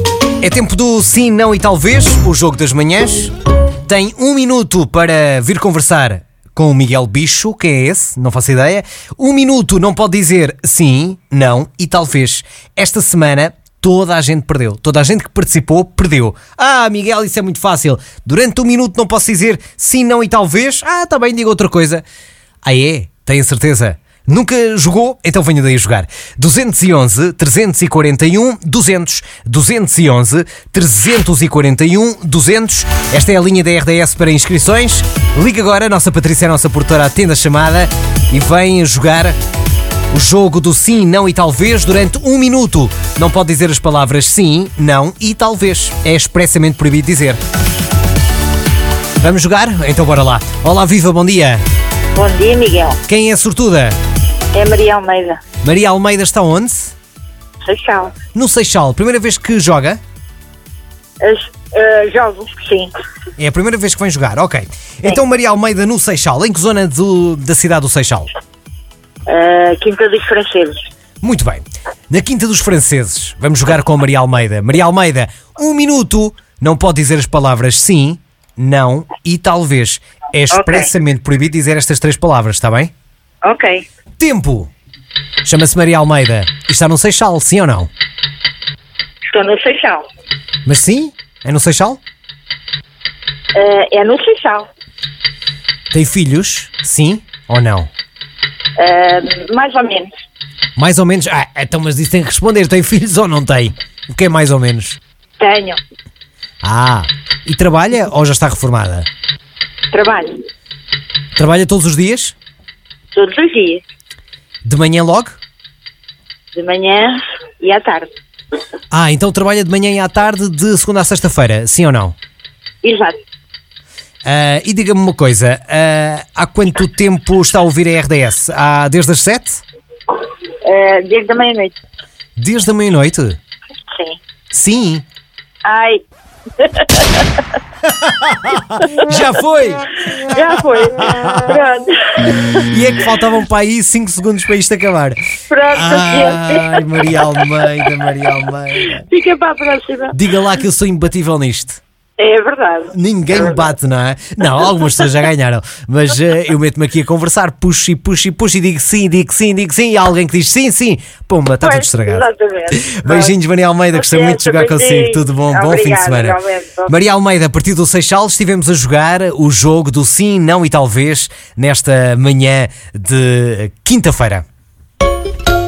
É tempo do sim, não e talvez, o jogo das manhãs. Tem um minuto para vir conversar com o Miguel Bicho, quem é esse? Não faço ideia. Um minuto não pode dizer sim, não e talvez. Esta semana toda a gente perdeu. Toda a gente que participou perdeu. Ah, Miguel, isso é muito fácil. Durante um minuto não posso dizer sim, não e talvez. Ah, também digo outra coisa. Ah, é? Tenho certeza. Nunca jogou? Então venha daí jogar. 211 341 200 211 341 200. um, Esta é a linha da RDS para inscrições. Liga agora, a nossa Patrícia, é a nossa portadora atende a chamada e vem jogar o jogo do sim, não e talvez durante um minuto. Não pode dizer as palavras sim, não e talvez. É expressamente proibido dizer. Vamos jogar? Então bora lá. Olá, viva, bom dia. Bom dia, Miguel. Quem é a sortuda? É Maria Almeida. Maria Almeida está onde? Seixal. No Seixal, primeira vez que joga? As, eh, jogos, sim. É a primeira vez que vem jogar, ok. Então Maria Almeida no Seixal, em que zona do- da cidade do Seixal? Eh, Quinta dos Franceses. Muito bem. Na Quinta dos Franceses, vamos jogar com a Maria Almeida. Maria Almeida, um minuto, não pode dizer as palavras sim, não e talvez. É expressamente proibido dizer estas três palavras, está bem? Ok. Tempo! Chama-se Maria Almeida e está no Seixal, sim ou não? Estou no Seixal. Mas sim? É no Seixal? Eh, é no Seixal. Tem filhos? Sim ou não? Eh, mais ou menos. Mais ou menos. Ah, então, mas isso tem que responder: tem filhos ou não tem? O que é mais ou menos? Tenho. Ah, e trabalha ou já está reformada? Trabalho. Trabalha todos os dias? Todos os dias. De manhã logo? De manhã e à tarde. Ah, então trabalha de manhã e à tarde, de segunda a sexta-feira, sim ou não? Exato. Ah, e diga-me uma coisa: ah, há quanto tempo está a ouvir a RDS? Há desde as sete? Eh, desde a meia-noite. Desde a meia-noite? Sim. Sim, Ai, já foi! já foi. Pronto. E é que faltavam para aí 5 segundos para isto acabar. Pronto, Ah. Ai, paciência. Maria Almeida, Maria Almeida. Fica para a próxima. Diga lá que eu sou imbatível nisto. É verdade. Ninguém me bate, não é? Não, algumas pessoas já ganharam. Mas eh, eu meto-me aqui a conversar, puxo e puxo e puxo e digo sim, digo sim, digo sim. E há alguém que diz sim, sim. Pumba, está tudo Pois, estragado. Exatamente. Beijinhos, Maria Almeida, gostei muito de jogar consigo. Beijinhos. Tudo bom, bom fim de Obrigada, semana. igualmente. Maria Almeida, a partir do Seixal, estivemos a jogar o jogo do sim, não e talvez nesta manhã de quinta-feira.